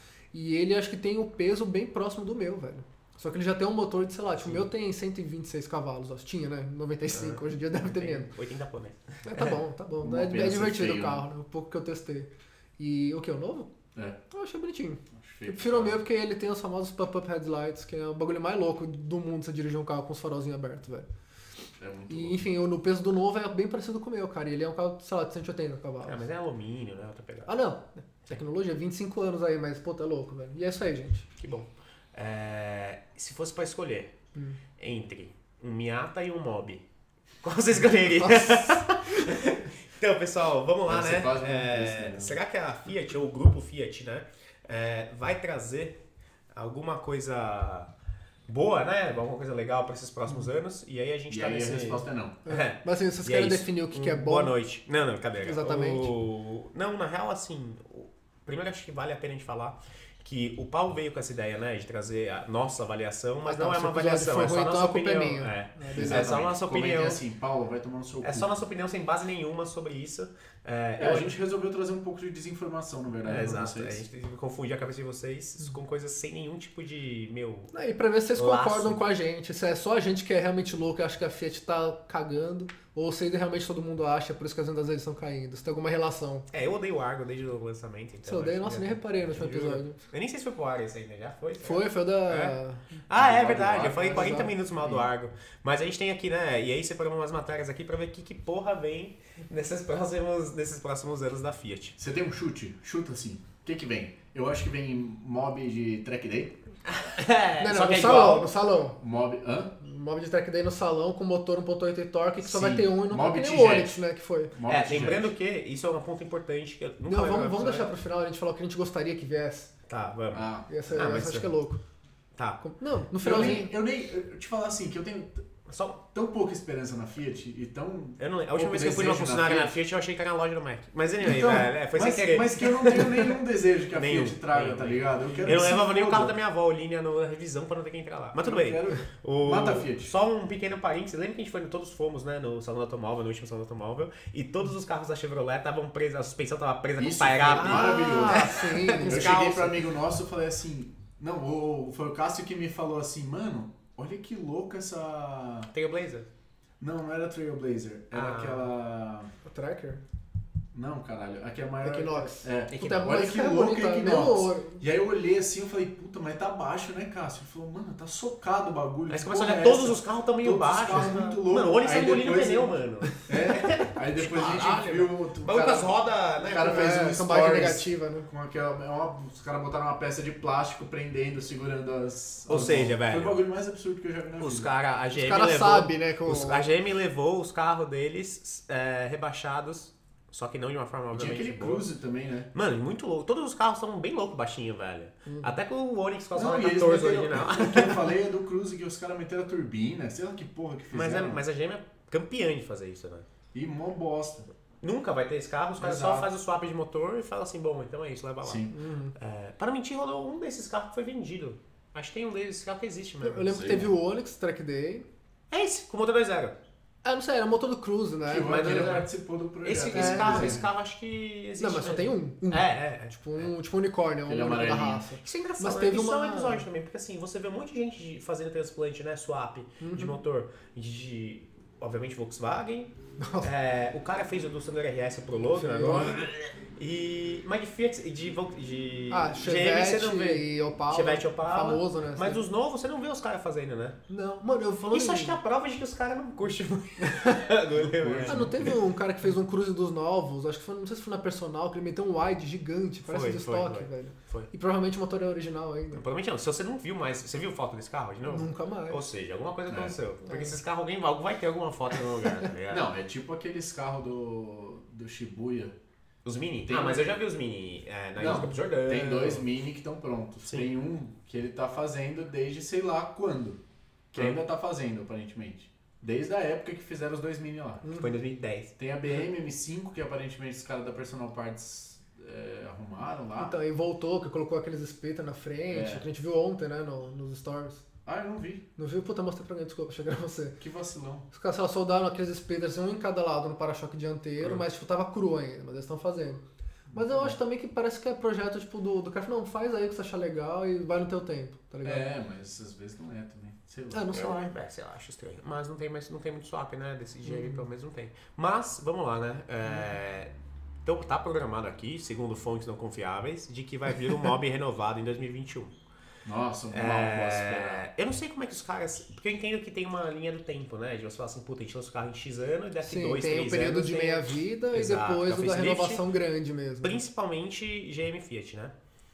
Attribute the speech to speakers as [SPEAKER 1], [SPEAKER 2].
[SPEAKER 1] E ele acho que tem o peso bem próximo do meu, velho. Só que ele já tem um motor de, sei lá, tipo, o meu tem 126 cavalos, ó. Tinha, né? 95, hoje em dia deve ter menos.
[SPEAKER 2] 80 pô, né?
[SPEAKER 1] É, tá bom, tá bom.
[SPEAKER 3] Ah, Uma
[SPEAKER 1] É, é
[SPEAKER 3] pena ser
[SPEAKER 1] divertido o
[SPEAKER 3] feio,
[SPEAKER 1] carro, né? O pouco que eu testei. E o que? O novo?
[SPEAKER 3] É,
[SPEAKER 1] Eu achei bonitinho.
[SPEAKER 3] acho
[SPEAKER 1] Eu
[SPEAKER 3] feio.
[SPEAKER 1] prefiro o meu porque ele tem os famosos pop-up headlights, que é o bagulho mais louco do mundo você dirigir um carro com os farolzinhos abertos, velho.
[SPEAKER 3] É muito
[SPEAKER 1] E,
[SPEAKER 3] louco.
[SPEAKER 1] enfim, o- no peso do novo é bem parecido com o meu, cara. E ele é um carro, sei lá, de 180 cavalos.
[SPEAKER 2] Ah, mas é alumínio, né? Outra pegada.
[SPEAKER 1] Ah, não. Tecnologia, 25 anos aí, mas, pô, tá louco, velho. E é isso aí, gente.
[SPEAKER 2] Que bom. É, se fosse pra escolher entre um Miata e um Mob, qual você escolheria? então, pessoal, vamos lá,
[SPEAKER 3] Deve ser
[SPEAKER 2] né?
[SPEAKER 3] quase um
[SPEAKER 2] É,
[SPEAKER 3] preço, né?
[SPEAKER 2] será que a Fiat, ou o grupo Fiat, né? é, vai trazer alguma coisa boa, né? Alguma coisa legal pra esses próximos anos? E aí a gente
[SPEAKER 3] E
[SPEAKER 2] tá
[SPEAKER 3] aí
[SPEAKER 2] nesse...
[SPEAKER 3] a resposta é não.
[SPEAKER 2] É.
[SPEAKER 1] Mas assim, vocês
[SPEAKER 2] E é
[SPEAKER 1] querem
[SPEAKER 2] isso.
[SPEAKER 1] definir o que,
[SPEAKER 2] Um
[SPEAKER 1] que é bom?
[SPEAKER 2] Boa noite. Não, não, cadê?
[SPEAKER 1] Exatamente.
[SPEAKER 2] O- Não, na real, assim, o- primeiro acho que vale a pena a gente falar que o Paulo veio com essa ideia, né, de trazer a nossa avaliação, mas
[SPEAKER 1] Ah,
[SPEAKER 2] não
[SPEAKER 1] tá,
[SPEAKER 2] é uma
[SPEAKER 1] se o episódio
[SPEAKER 2] avaliação,
[SPEAKER 1] for
[SPEAKER 2] é só
[SPEAKER 1] ruim,
[SPEAKER 2] nossa
[SPEAKER 1] então a culpa é
[SPEAKER 2] opinião.
[SPEAKER 1] minha.
[SPEAKER 2] É.
[SPEAKER 1] É,
[SPEAKER 2] É,
[SPEAKER 1] beleza.
[SPEAKER 2] só a nossa
[SPEAKER 3] Comentem
[SPEAKER 2] opinião.
[SPEAKER 3] assim, Paulo, vai tomar no seu
[SPEAKER 2] É
[SPEAKER 3] cu.
[SPEAKER 2] só nossa opinião sem base nenhuma sobre isso. É,
[SPEAKER 3] É,
[SPEAKER 2] eu
[SPEAKER 3] a
[SPEAKER 2] acho-
[SPEAKER 3] gente né, resolveu trazer um pouco de desinformação, na verdade.
[SPEAKER 2] é,
[SPEAKER 3] pra
[SPEAKER 2] exato. A
[SPEAKER 3] vocês.
[SPEAKER 2] gente confunde a cabeça de vocês com coisas sem nenhum tipo de, meu,
[SPEAKER 1] Não, E pra ver se vocês
[SPEAKER 2] Laço.
[SPEAKER 1] concordam com a gente. Se é só a gente que é realmente louco e acha que a Fiat tá cagando. Ou se realmente todo mundo acha, por isso que as vendas deles estão caindo. Se tem alguma relação.
[SPEAKER 2] É, eu odeio o Argo desde o lançamento. Então
[SPEAKER 1] Se eu dei,
[SPEAKER 2] acho que
[SPEAKER 1] nossa,
[SPEAKER 2] já-
[SPEAKER 1] nem reparei no último
[SPEAKER 2] Juro.
[SPEAKER 1] episódio.
[SPEAKER 2] Eu nem sei se foi pro ar esse ainda, já foi?
[SPEAKER 1] Foi, foi o da.
[SPEAKER 2] É. Ah, é verdade. Eu
[SPEAKER 3] né?
[SPEAKER 2] falei
[SPEAKER 1] Exato.
[SPEAKER 2] 40 minutos mal do Argo. Mas a gente tem aqui, né? E aí separamos umas matérias aqui pra ver que, que porra vem nesses próximos, nesses próximos anos da Fiat.
[SPEAKER 3] Você tem um chute? Chuta assim. O que que vem? Eu acho que vem mob de track day.
[SPEAKER 1] Não,
[SPEAKER 2] Só
[SPEAKER 1] não,
[SPEAKER 2] que
[SPEAKER 1] no
[SPEAKER 2] é
[SPEAKER 1] salão,
[SPEAKER 2] igual.
[SPEAKER 1] no salão.
[SPEAKER 3] Mob... Hã?
[SPEAKER 1] Mob de track day no salão com motor 1.8 e torque que só
[SPEAKER 3] Sim.
[SPEAKER 1] vai ter um e não
[SPEAKER 3] Mob
[SPEAKER 1] tem nem o
[SPEAKER 3] T-Jet.
[SPEAKER 1] Onix, né? Que foi.
[SPEAKER 3] Mob
[SPEAKER 2] é,
[SPEAKER 3] de
[SPEAKER 2] lembrando
[SPEAKER 3] jet.
[SPEAKER 2] que isso é um ponto importante que eu nunca né? É.
[SPEAKER 1] Não,
[SPEAKER 2] lembro
[SPEAKER 1] vamos,
[SPEAKER 2] do
[SPEAKER 1] vamos deixar
[SPEAKER 2] episódio.
[SPEAKER 1] pro final a gente falar o que a gente gostaria que viesse.
[SPEAKER 2] Tá, vamos.
[SPEAKER 3] Ah,
[SPEAKER 1] Essa,
[SPEAKER 2] Ah,
[SPEAKER 1] essa
[SPEAKER 2] mas
[SPEAKER 1] acho
[SPEAKER 2] isso-
[SPEAKER 1] que é louco.
[SPEAKER 2] Tá.
[SPEAKER 1] Não, no
[SPEAKER 3] eu
[SPEAKER 1] finalzinho.
[SPEAKER 3] nem, eu nem... Eu te falar assim, que eu tenho t-
[SPEAKER 2] Só.
[SPEAKER 3] tão pouca esperança na Fiat e tão...
[SPEAKER 2] Eu não lembro. A última
[SPEAKER 3] Pouco
[SPEAKER 2] vez que eu fui numa
[SPEAKER 3] desejo na
[SPEAKER 2] funcionária na
[SPEAKER 3] Fiat.
[SPEAKER 2] Fiat, eu achei que era na loja do Mac. Mas anyway,
[SPEAKER 3] Então,
[SPEAKER 2] velho, é, foi
[SPEAKER 3] mas,
[SPEAKER 2] sem querer.
[SPEAKER 3] mas que eu não tenho nenhum desejo que a
[SPEAKER 2] Nenhum,
[SPEAKER 3] Fiat traga,
[SPEAKER 2] nenhum,
[SPEAKER 3] tá
[SPEAKER 2] nenhum.
[SPEAKER 3] ligado? Eu quero
[SPEAKER 2] Eu não
[SPEAKER 3] que se
[SPEAKER 2] levava nem o
[SPEAKER 3] foda. é,
[SPEAKER 2] carro da minha avó, o Linha, na revisão pra não ter que entrar lá. Mas tudo bem.
[SPEAKER 3] Eu quero-
[SPEAKER 2] O-
[SPEAKER 3] Mata a Fiat.
[SPEAKER 2] Só um pequeno parênteses. Lembra que a gente foi, no- todos fomos, né, no salão do automóvel, no último salão do automóvel, e todos os carros da Chevrolet estavam presos, a suspensão estava presa
[SPEAKER 3] Isso
[SPEAKER 2] com Tairap.
[SPEAKER 3] foi maravilhoso.
[SPEAKER 1] Ah, sim.
[SPEAKER 2] Os
[SPEAKER 3] Eu cheguei
[SPEAKER 2] calça.
[SPEAKER 3] pro amigo nosso e falei assim. Não, o- foi o Cássio que me falou assim, mano, olha que louca essa.
[SPEAKER 2] Trailblazer.
[SPEAKER 3] Não, não era Trailblazer. Era
[SPEAKER 2] Ah.
[SPEAKER 3] aquela.
[SPEAKER 1] O tracker? Não,
[SPEAKER 3] Não, caralho. Aqui é a maior.
[SPEAKER 1] Equinox.
[SPEAKER 3] É.
[SPEAKER 2] Ah, Equinox.
[SPEAKER 1] Puta,
[SPEAKER 3] Olha
[SPEAKER 1] mas
[SPEAKER 3] que
[SPEAKER 1] cara
[SPEAKER 3] louco
[SPEAKER 1] bonita,
[SPEAKER 3] a Equinox.
[SPEAKER 1] mesmo né? ouro.
[SPEAKER 3] E aí eu olhei assim e falei, puta, mas tá baixo, né, Cássio? Ele falou, mano, tá socado o bagulho.
[SPEAKER 2] Aí
[SPEAKER 3] que
[SPEAKER 2] você começa a
[SPEAKER 3] porra
[SPEAKER 2] olhar,
[SPEAKER 3] é
[SPEAKER 2] todos
[SPEAKER 3] essa?
[SPEAKER 2] os carros estão meio
[SPEAKER 3] Todos os
[SPEAKER 2] baixos.
[SPEAKER 3] carros
[SPEAKER 2] né?
[SPEAKER 3] muito loucos.
[SPEAKER 2] Mano, olha isso
[SPEAKER 3] Aí
[SPEAKER 2] engolindo o
[SPEAKER 3] depois-
[SPEAKER 2] pneu, mano.
[SPEAKER 3] É. Aí depois a gente
[SPEAKER 2] Caralho.
[SPEAKER 3] viu. O
[SPEAKER 2] O bagulho com as
[SPEAKER 3] cara,
[SPEAKER 2] rodas, né?
[SPEAKER 3] o cara fez
[SPEAKER 1] É,
[SPEAKER 3] um
[SPEAKER 1] cambagem
[SPEAKER 3] stories
[SPEAKER 1] negativa, né?
[SPEAKER 3] Com aquela, é uma- os caras botaram uma peça de plástico prendendo, segurando as.
[SPEAKER 2] Ou
[SPEAKER 3] as
[SPEAKER 2] seja,
[SPEAKER 3] mãos.
[SPEAKER 2] velho,
[SPEAKER 3] Foi o bagulho mais absurdo que eu já vi na
[SPEAKER 2] Os
[SPEAKER 3] vida.
[SPEAKER 2] caras, a GM
[SPEAKER 1] cara
[SPEAKER 2] levou...
[SPEAKER 1] sabe, né, que o-
[SPEAKER 2] os- a GM levou os carros deles é, rebaixados, só que não de uma forma,
[SPEAKER 3] Tinha
[SPEAKER 2] obviamente,
[SPEAKER 3] aquele
[SPEAKER 2] boa.
[SPEAKER 3] cruze também, né?
[SPEAKER 2] Mano, muito louco. Todos os carros são bem louco baixinho, velho. Até com o Onix com a
[SPEAKER 3] Uhum. Não,
[SPEAKER 2] sala
[SPEAKER 3] e eles
[SPEAKER 2] 14
[SPEAKER 3] meteram,
[SPEAKER 2] original.
[SPEAKER 3] o que eu falei é do cruze que os caras meteram a turbina, sei lá que porra que
[SPEAKER 2] Mas, é,
[SPEAKER 3] fizeram.
[SPEAKER 2] mas a GM é campeã de fazer isso, né?
[SPEAKER 3] E mó bosta.
[SPEAKER 2] Nunca vai ter esse carro, os caras só
[SPEAKER 3] Exato.
[SPEAKER 2] fazem o swap de motor e falam assim, bom, então é isso, leva lá.
[SPEAKER 3] Sim.
[SPEAKER 2] É, para não mentir, rolou um desses carros que foi vendido. Acho que tem um desses carros que existe
[SPEAKER 1] Eu
[SPEAKER 2] mesmo.
[SPEAKER 1] eu lembro que
[SPEAKER 3] Sei.
[SPEAKER 1] teve o Onix track day.
[SPEAKER 2] É esse, com motor 2.0.
[SPEAKER 1] Ah, não sei, era o motor do Cruze, né?
[SPEAKER 3] que o
[SPEAKER 2] mas
[SPEAKER 3] André
[SPEAKER 2] é-
[SPEAKER 3] participou do projeto.
[SPEAKER 2] Esse,
[SPEAKER 3] né?
[SPEAKER 2] esse, carro,
[SPEAKER 3] Desenho.
[SPEAKER 2] esse carro acho que existe.
[SPEAKER 1] É, Não, mas só tem
[SPEAKER 2] mesmo.
[SPEAKER 1] um. Um.
[SPEAKER 2] É, é. é. Tipo,
[SPEAKER 1] Tipo um, tipo um unicórnio, um
[SPEAKER 3] Aquele
[SPEAKER 1] único da
[SPEAKER 3] amarelinho.
[SPEAKER 1] raça.
[SPEAKER 2] Isso é engraçado,
[SPEAKER 1] Mas
[SPEAKER 2] né?
[SPEAKER 1] teve
[SPEAKER 2] Isso
[SPEAKER 1] uma-
[SPEAKER 2] é um episódio também, porque assim, você vê um monte de gente de- fazendo transplante, né? Swap
[SPEAKER 1] Uhum.
[SPEAKER 2] de motor de, obviamente, Volkswagen. É, o cara fez o do Sandero RS pro Logan agora. E, mas de Fiat, e de, Vol- de
[SPEAKER 1] Ah,
[SPEAKER 2] GM você
[SPEAKER 1] Chevette assim.
[SPEAKER 2] não vê.
[SPEAKER 1] e Opala.
[SPEAKER 2] Chevette Opala.
[SPEAKER 1] Famoso, né?
[SPEAKER 2] Mas os novos você não vê os caras fazendo, né?
[SPEAKER 1] Não, mano, eu falando...
[SPEAKER 2] Isso acho que é a prova de que os caras não curtem muito. Agora,
[SPEAKER 1] Ah, não teve um cara que fez um cruze dos novos, acho que foi, não sei se foi na personal, que ele meteu um wide gigante, parece
[SPEAKER 2] Foi,
[SPEAKER 1] de
[SPEAKER 2] foi,
[SPEAKER 1] estoque,
[SPEAKER 2] foi.
[SPEAKER 1] velho.
[SPEAKER 2] Foi.
[SPEAKER 1] E provavelmente o motor é original ainda.
[SPEAKER 2] Provavelmente não. Se você não viu mais, você viu foto desse carro de novo?
[SPEAKER 1] Nunca mais.
[SPEAKER 2] Ou seja, alguma coisa
[SPEAKER 3] É.
[SPEAKER 2] aconteceu. Porque esses carros, alguém algo vai ter alguma foto em algum lugar, tá ligado?
[SPEAKER 3] Não, é tipo aqueles carros do, do Shibuya.
[SPEAKER 2] Os mini?
[SPEAKER 3] Tem
[SPEAKER 2] ah,
[SPEAKER 3] um-
[SPEAKER 2] mas eu já vi os mini é, na
[SPEAKER 3] Não,
[SPEAKER 2] Campos Jordão.
[SPEAKER 3] Tem dois mini que estão prontos.
[SPEAKER 2] Sim.
[SPEAKER 3] Tem um que ele tá fazendo desde sei lá quando. Que
[SPEAKER 2] Hum.
[SPEAKER 3] ainda tá fazendo, aparentemente. Desde a época que fizeram os dois mini lá.
[SPEAKER 2] Foi em 2010.
[SPEAKER 3] Tem a BM M5, que aparentemente os caras da Personal Parts é, arrumaram lá.
[SPEAKER 1] Então, e voltou, que colocou aqueles splitter na frente,
[SPEAKER 3] É.
[SPEAKER 1] que a gente viu ontem, né, no- nos stories.
[SPEAKER 3] Ah, eu não vi.
[SPEAKER 1] Não viu? Puta, mostrei pra mim, desculpa, chegaram você.
[SPEAKER 3] Que vacilão.
[SPEAKER 1] Os caras sei lá, soldaram aqueles splitters, um em cada lado no para-choque
[SPEAKER 2] Hum.
[SPEAKER 1] dianteiro, mas tipo, tava cru ainda, mas eles estão fazendo. Mas eu acho também que parece que é projeto tipo do, do cara, não, faz aí o que você achar legal e vai no teu tempo, tá ligado?
[SPEAKER 3] É, mas às vezes não é também. Sei lá.
[SPEAKER 1] Ah, não sei lá.
[SPEAKER 2] É, sei lá, acho estranho. Mas não tem, mas não tem muito swap, né? Desse GM
[SPEAKER 1] Uhum.
[SPEAKER 2] pelo menos não tem. Mas, vamos lá, né? É, Então tá programado aqui, segundo fontes não confiáveis, de que vai vir um mob renovado em 2021.
[SPEAKER 3] Nossa, mal posso esperar.
[SPEAKER 2] É, eu não sei como é que os caras. Porque eu entendo que tem uma linha do tempo, né? De você falar assim, puta, a gente lança o carro em X anos e daqui
[SPEAKER 1] Sim,
[SPEAKER 2] dois,
[SPEAKER 1] tem
[SPEAKER 2] três
[SPEAKER 1] o período
[SPEAKER 2] anos
[SPEAKER 1] de
[SPEAKER 2] tem-
[SPEAKER 1] meia-vida e
[SPEAKER 2] Exato,
[SPEAKER 1] depois
[SPEAKER 2] da
[SPEAKER 1] o da
[SPEAKER 2] facelift.
[SPEAKER 1] renovação grande mesmo.
[SPEAKER 2] Principalmente GM Fiat, né?